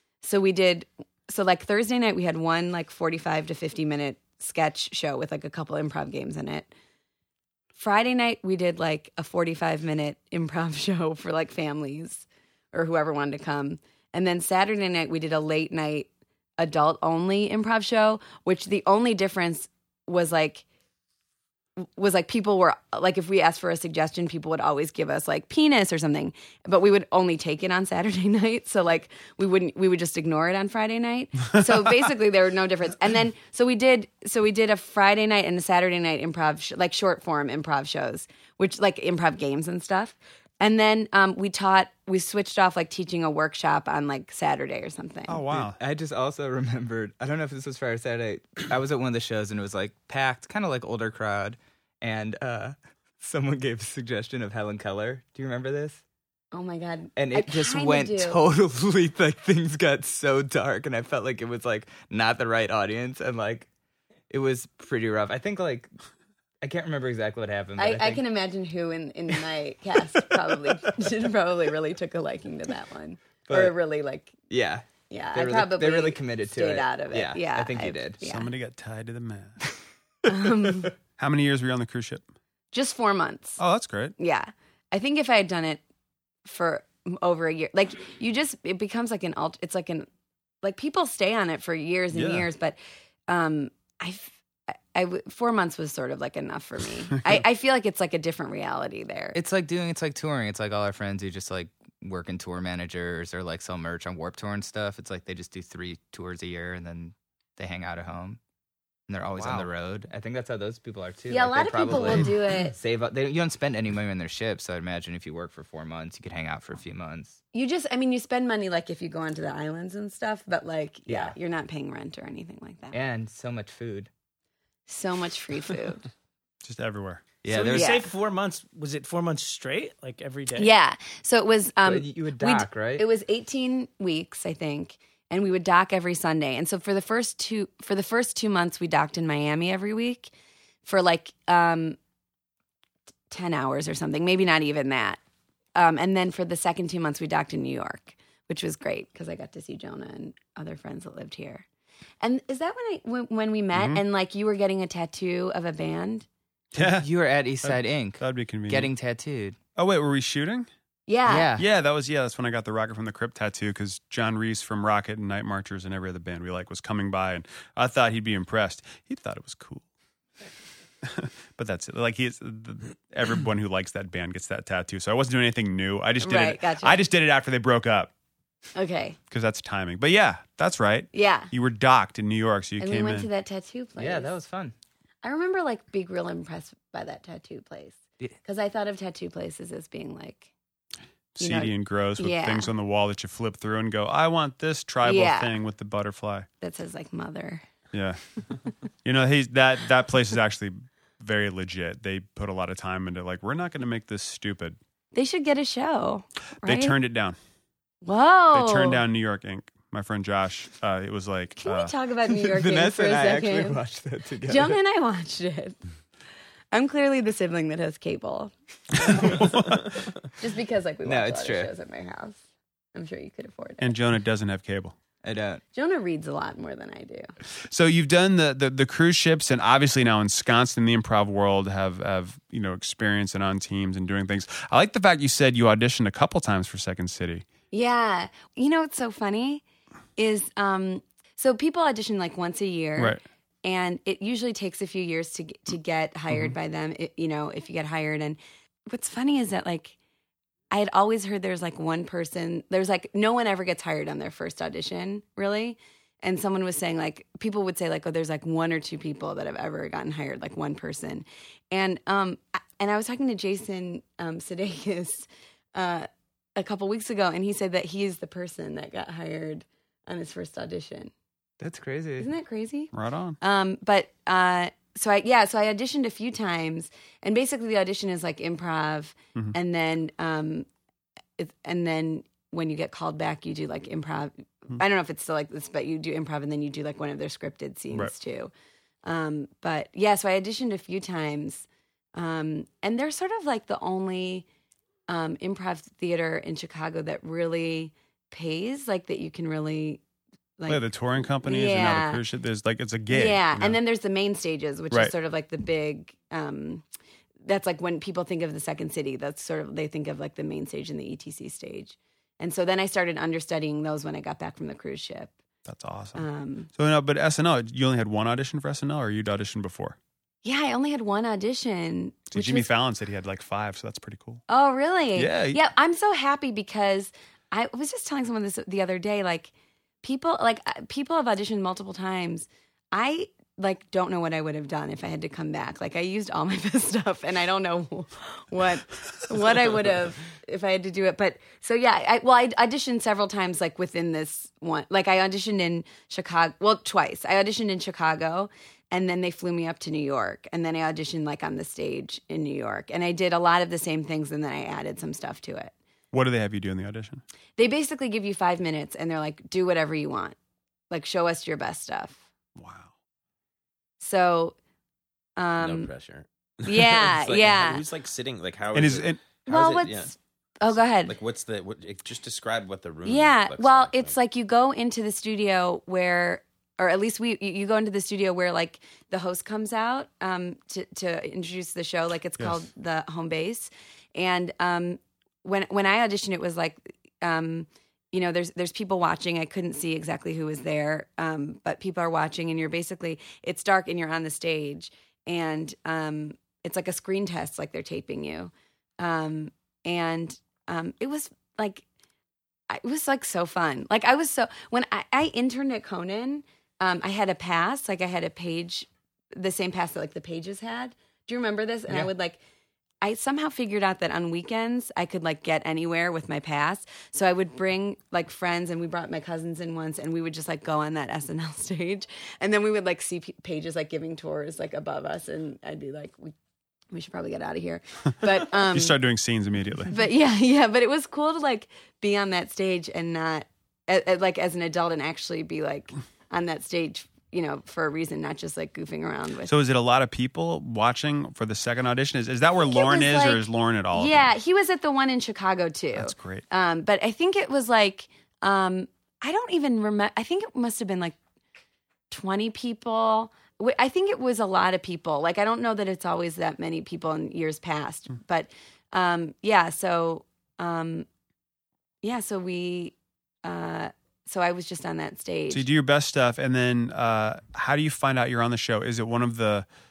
So we did. So like Thursday night, we had one like forty-five to fifty minute sketch show with like a couple improv games in it. Friday night, we did like a forty-five minute improv show for like families or whoever wanted to come. And then Saturday night, we did a late night adult only improv show, which the only difference was like, was like people were like, if we asked for a suggestion, people would always give us like penis or something, but we would only take it on Saturday night. So, like, we wouldn't, we would just ignore it on Friday night. So, basically, there were no difference. And then, so we did, so we did a Friday night and a Saturday night improv, sh- like short form improv shows, which like improv games and stuff. And then um, we taught, we switched off like teaching a workshop on like Saturday or something. oh wow. I just also remembered. I don't know if this was Friday or Saturday. I was at one of the shows and it was like packed, kind of like older crowd, and uh someone gave a suggestion of Helen Keller. Do you remember this? Oh my god! and I it just kinda went do. totally like things got so dark and i felt like it was like not the right audience and like it was pretty rough i think like i can't remember exactly what happened but I, i, I think- can imagine who in, in my cast probably probably really took a liking to that one, or But- really like yeah yeah. They I really- probably they really committed to stayed it. out of it. Yeah, Yeah, I think you did. Yeah. Somebody got tied to the mast. how many years were you on the cruise ship? Just four months. Oh, that's great. Yeah, I think if I had done it for m- over a year, like you just it becomes like an alt. It's like an like people stay on it for years and Yeah. years, but um, I. f- I- I w- four months was sort of like enough for me. I, I feel like it's like a different reality there. it's like doing it's like touring it's like all our friends who just like work in tour managers or like sell merch on warp tour and stuff it's like they just do three tours a year and then they hang out at home and they're always on the road i think that's how those people are too Like, yeah, a lot they of people will probably- do it. save up. They, you don't spend any money on their ship, so I'd imagine if you work for four months, you could hang out for a few months. You just, I mean, you spend money like if you go onto the islands and stuff, but like, yeah, Yeah. you're not paying rent or anything like that. And so much food. So much free food. Just everywhere. Yeah, so when you there's. Yeah. say four months, was it four months straight? Like every day? yeah. So it was, um, But you would we d- dock, right? It was 18 weeks, I think. And we would dock every Sunday. And so for the first two, for the first two months, we docked in Miami every week for like, um, 10 hours or something, maybe not even that. Um, and then for the second two months, we docked in New York, which was great because I got to see Jonah and other friends that lived here. And is that when I when, when we met and like you were getting a tattoo of a band? Yeah, You were at Eastside Inc. that'd be convenient. getting tattooed. oh wait, were we shooting? Yeah. Yeah. Yeah, that was yeah. That's when I got the Rocket from the Crypt tattoo because John Reese from Rocket and Night Marchers and every other band we like was coming by, and I thought he'd be impressed. He thought it was cool, but that's it. Like he's the, everyone who likes that band gets that tattoo. So I wasn't doing anything new. I just did Right, it. gotcha. I just did it after they broke up Okay. because that's timing. But yeah, that's right. Yeah. You were docked in New York, so you and we came went in. to that tattoo place. Yeah, that was fun. I remember like being real impressed by that tattoo place Yeah. because I thought of tattoo places as being like you seedy know, and gross with yeah. things on the wall that you flip through and go, I want this tribal Yeah. thing with the butterfly. that says like mother. Yeah. you know, he's that that place is actually very legit. They put a lot of time into like, we're not gonna make this stupid. They should get a show. Right? They turned it down. Whoa. They turned down New York Inc. My friend Josh, uh, it was like Can uh, we talk about New York Inc. for a second? watched that together. Jonah and I watched it. I'm clearly the sibling that has cable. Just because like we watch No, a it's lot true. of shows at my house. I'm sure you could afford it. and Jonah doesn't have cable. I don't. Jonah reads a lot more than I do. So you've done the, the the cruise ships, and obviously now ensconced in the improv world, have have you know experience and on teams and doing things. I like the fact you said you auditioned a couple times for Second City. Yeah. You know what's so funny is um so people audition like once a year. Right. and it usually takes a few years to get- to get hired by them. It, you know, if you get hired, and what's funny is that like I had always heard there's like one person, there's like no one ever gets hired on their first audition, really. And someone was saying like people would say like oh there's like one or two people that have ever gotten hired like one person, and um I- and I was talking to Jason um Sudeikis, uh a couple weeks ago and he said that he is the person that got hired on his first audition. That's crazy. Isn't that crazy? Right on. Um, but uh, so I yeah, so I auditioned a few times, and basically the audition is like improv, Mhm. and then um, it, and then when you get called back, you do like improv. Hmm. I don't know if it's still like this, but you do improv, and then you do like one of their scripted scenes Right. too. Um, but yeah, so I auditioned a few times, um, and they're sort of like the only um, improv theater in Chicago that really pays, like that you can really like yeah, the touring companies and now Yeah. the cruise ship. There's like it's a gig. yeah, you know? and then there's the main stages, which Right. is sort of like the big. Um, that's like when people think of the second city. That's sort of they think of like the main stage and the ETC stage. And so then I started understudying those when I got back from the cruise ship. that's awesome. Um, so now, but SNL, you only had one audition for SNL, or you'd auditioned before? yeah, I only had one audition. See, which Jimmy was- Fallon said he had like five, so that's pretty cool. Oh, really? Yeah. Yeah, I'm so happy because I was just telling someone this the other day. Like, people, like uh, people have auditioned multiple times. I like don't know what I would have done if I had to come back. Like, I used all my best stuff, and I don't know what what I would have if I had to do it. But so yeah, I, well, I auditioned several times, like within this one. Like, I auditioned in Chicago. Well, twice. I auditioned in Chicago, and then they flew me up to New York, and then I auditioned like on the stage in New York, and I did a lot of the same things, and then I added some stuff to it. What do they have you do in the audition? They basically give you five minutes, and they're like, "Do whatever you want, like show us your best stuff." Wow. So, no um, pressure. yeah, It's like, yeah. how- Who's like sitting? Like how? And is is it? and, how well, is what's it- yeah. oh, go ahead. Like what's the? What, it- just describe what the room. Yeah. looks Well, like, it's like you go into the studio where, or at least we, you- you go into the studio where like the host comes out um, to to introduce the show. Like it's Yes. called the home base, and um, when when I auditioned, it was like. Um, you know, there's there's people watching. I couldn't see exactly who was there, um, but people are watching, and you're basically it's dark, and you're on the stage, and um, it's like a screen test, like they're taping you, um, and um, it was like I- it was like so fun. Like I was so when I, I interned at Conan, um, I had a pass, like I had a page, the same pass that like the pages had. Do you remember this? And I would like, I somehow figured out that on weekends I could like get anywhere with my pass. So I would bring like friends, and we brought my cousins in once, and we would just like go on that SNL stage, and then we would like see p- pages like giving tours like above us, and I'd be like, we, we should probably get out of here. But um, you start doing scenes immediately. but yeah, yeah. But it was cool to like be on that stage and not a- a- like as an adult and actually be like on that stage, you know, for a reason, not just like goofing around with. So is it a lot of people watching for the second audition? Is is that where think it Lauren was, is, or like- is Lauren at all? of yeah, them? he was at the one in Chicago too. that's great. Um, but I think it was like um, I don't even remember. I think it must have been like twenty people. Wh- I think it was a lot of people. Like I don't know that it's always that many people in years past, Hmm. but um, yeah. So um, yeah, so we. Uh, so I was just on that stage. So you do your best stuff, and then uh, how do you find out you're on the show? Is it one of the,